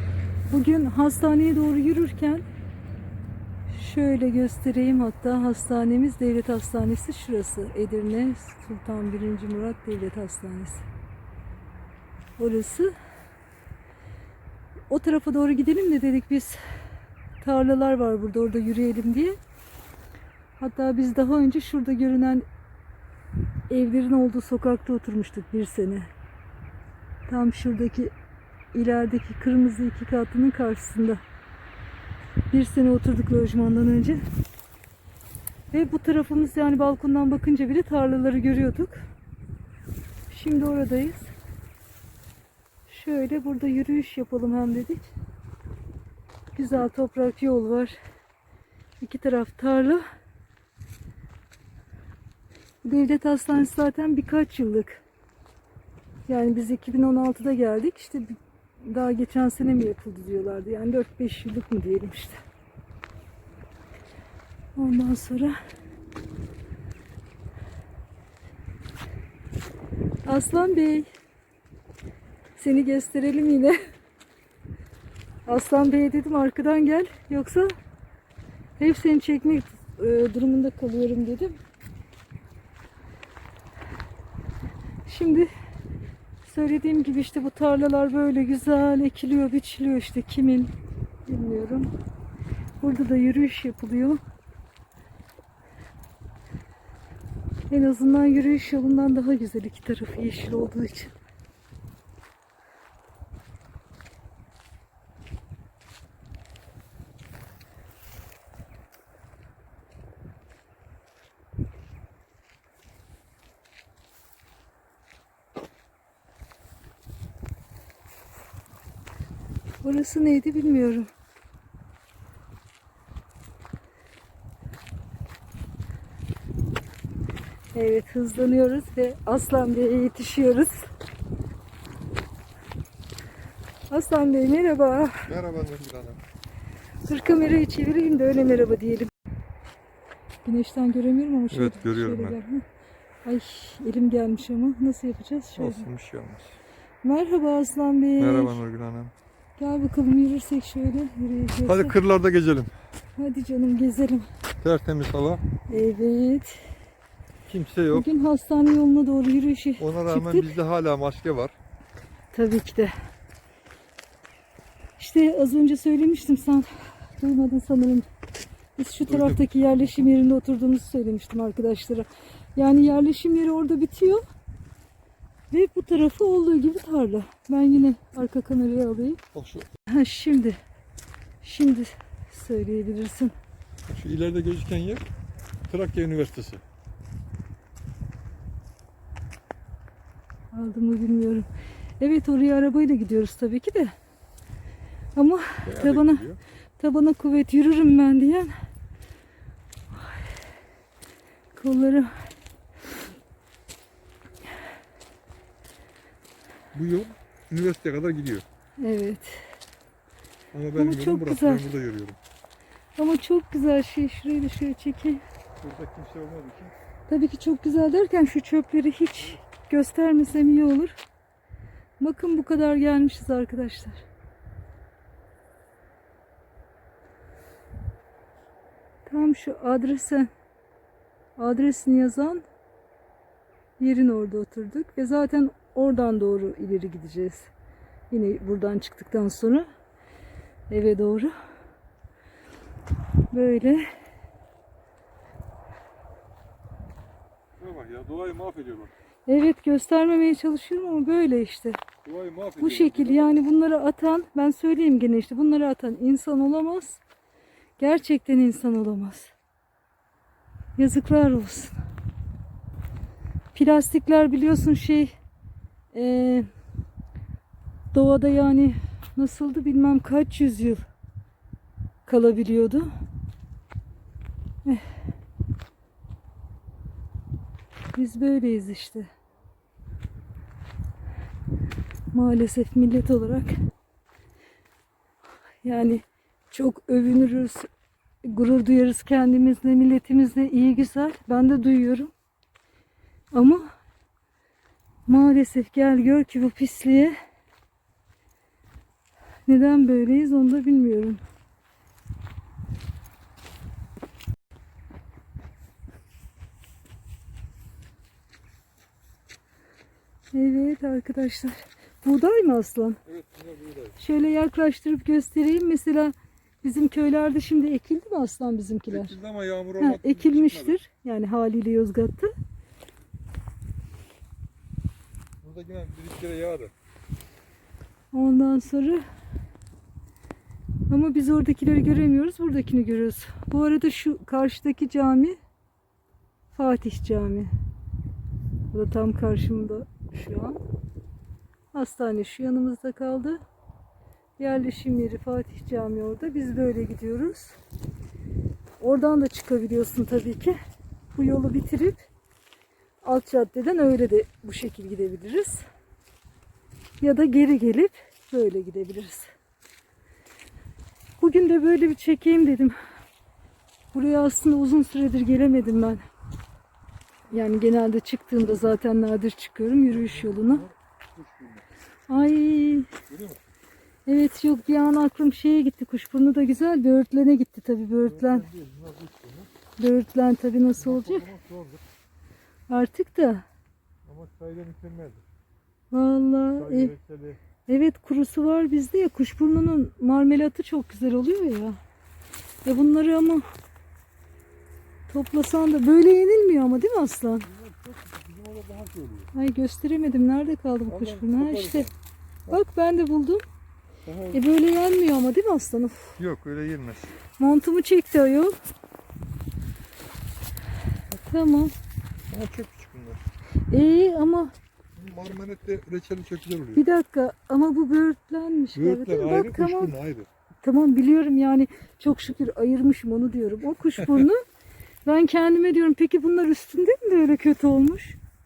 Bugün hastaneye doğru yürürken şöyle göstereyim hatta hastanemiz devlet hastanesi şurası. Edirne Sultan 1. Murat Devlet Hastanesi. Orası. O tarafa doğru gidelim de dedik biz. Tarlalar var burada orada yürüyelim diye. Hatta biz daha önce şurada görünen evlerin olduğu sokakta oturmuştuk bir sene. Tam şuradaki ilerideki kırmızı iki katlının karşısında. Bir sene oturduk lojmandan önce. Ve bu tarafımız yani balkondan bakınca bile tarlaları görüyorduk. Şimdi oradayız. Şöyle burada yürüyüş yapalım hem dedik. Güzel toprak yol var. İki taraf tarla. Devlet hastanesi zaten birkaç yıllık. Yani biz 2016'da geldik. İşte daha geçen sene mi yapıldı diyorlardı. Yani 4-5 yıllık mı diyelim işte. Ondan sonra Aslan Bey seni gösterelim yine. Aslan Bey dedim arkadan gel. Yoksa hep seni çekmek e, durumunda kalıyorum dedim. Şimdi söylediğim gibi işte bu tarlalar böyle güzel ekiliyor, biçiliyor işte kimin bilmiyorum. Burada da yürüyüş yapılıyor. En azından yürüyüş yolundan daha güzel iki tarafı yeşil olduğu için. Burası neydi bilmiyorum. Evet hızlanıyoruz ve Aslan Bey'e yetişiyoruz. Aslan Bey merhaba. Merhaba Nurgül Hanım. Dur kamerayı çevireyim de öyle merhaba diyelim. Güneşten göremiyorum ama şöyle, Evet, görüyorum şöyle ben. gel. Ay elim gelmiş ama nasıl yapacağız? Şöyle. Olsun bir şey olmaz. Merhaba Aslan Bey. Merhaba Nurgül Hanım. Gel bakalım yürürsek şöyle. Yürüyeceğiz. Hadi kırlarda gezelim. Hadi canım gezelim. Tertemiz hava. Evet. Kimse yok. Bugün hastane yoluna doğru yürüyüşe Ona rağmen çıktık. bizde hala maske var. Tabii ki de. İşte az önce söylemiştim sen duymadın sanırım. Biz şu taraftaki yerleşim yerinde oturduğumuzu söylemiştim arkadaşlara. Yani yerleşim yeri orada bitiyor. Ve bu tarafı olduğu gibi tarla. Ben yine arka kamerayı alayım. Bak şu, Ha, şimdi. Şimdi söyleyebilirsin. şu ileride gözüken yer Trakya Üniversitesi. Aldım mı bilmiyorum. Evet oraya arabayla gidiyoruz tabii ki de. Ama Bayağı Tabana- gidiyor. tabana kuvvet yürürüm ben diyen. Kollarım. Bu yol üniversiteye kadar gidiyor. Evet. Ama Ama benim yolum çok burası. güzel. Ben burada yürüyorum. Ama çok güzel şey. Şurayı da şöyle çekeyim. Burada kimse olmadığı için. Tabii ki çok güzel derken şu çöpleri hiç göstermesem iyi olur. Bakın bu kadar gelmişiz arkadaşlar. Tam şu adrese adresini yazan yerin orada oturduk ve zaten oradan doğru ileri gideceğiz. Yine buradan çıktıktan sonra eve doğru. Böyle ya doğayı mahvediyorlar. Evet göstermemeye çalışıyorum ama böyle işte. Doğayı. Bu şekil yani bunları atan ben söyleyeyim gene işte bunları atan insan olamaz. Gerçekten insan olamaz. Yazıklar olsun. Plastikler biliyorsun şey eee, doğada yani nasıldı bilmem kaç yüzyıl kalabiliyordu. Eh. Biz böyleyiz işte. Maalesef millet olarak yani çok övünürüz, gurur duyarız kendimizle, milletimizle iyi güzel. Ben de duyuyorum. Ama Maalesef gel gör ki bu pisliğe neden böyleyiz onu da bilmiyorum. Evet arkadaşlar. Buğday mı aslan? Evet buğday. Şöyle yaklaştırıp göstereyim. Mesela bizim köylerde şimdi ekildi mi aslan bizimkiler? Ekildi ama yağmur Ha, olmadı. çıkmadı. ekilmiştir. Yani haliyle Yozgat'ta. Burada yine bir iki kere yağdı. Ondan sonra ama biz oradakileri göremiyoruz. Buradakini görüyoruz. Bu arada şu karşıdaki cami Fatih Cami. Bu da tam karşımda şu an. Hastane şu yanımızda kaldı. Yerleşim yeri Fatih Cami orada. Biz böyle gidiyoruz. Oradan da çıkabiliyorsun tabii ki. Bu yolu bitirip alt caddeden öyle de bu şekil gidebiliriz. Ya da geri gelip böyle gidebiliriz. Bugün de böyle bir çekeyim dedim. Buraya aslında uzun süredir gelemedim ben. Yani genelde çıktığımda zaten nadir çıkıyorum yürüyüş yoluna. Ay evet yok bir an aklım şeye gitti. Kuşburnu da güzel. Böğürtlene gitti tabii böğürtlen. Böğürtlen tabii nasıl olacak. Artık da. Ama çayda mükemmeldir. Vallahi Çay e, reçeli. evet kurusu var bizde ya. Kuşburnunun marmelatı çok güzel oluyor ya. Ya bunları ama toplasan da böyle yenilmiyor ama değil mi aslan? Ay gösteremedim. Nerede kaldı bu kuşburnu? Ha işte. Bak ben de buldum. Daha... E böyle yenmiyor ama değil mi aslan? Of, Yok öyle yenmez. montumu çekti ayol. Tamam. Ama çok küçük bunlar. İyi ama Marmelat'te reçeli çok güzel oluyor. bir dakika ama bu böğürtlenmiş. galiba, Böğürtler mi? ayrı, Bak kuş tamam. ayrı. Tamam biliyorum yani çok şükür ayırmışım onu diyorum. O kuşburnu. ben kendime diyorum peki bunlar üstünde mi böyle kötü olmuş?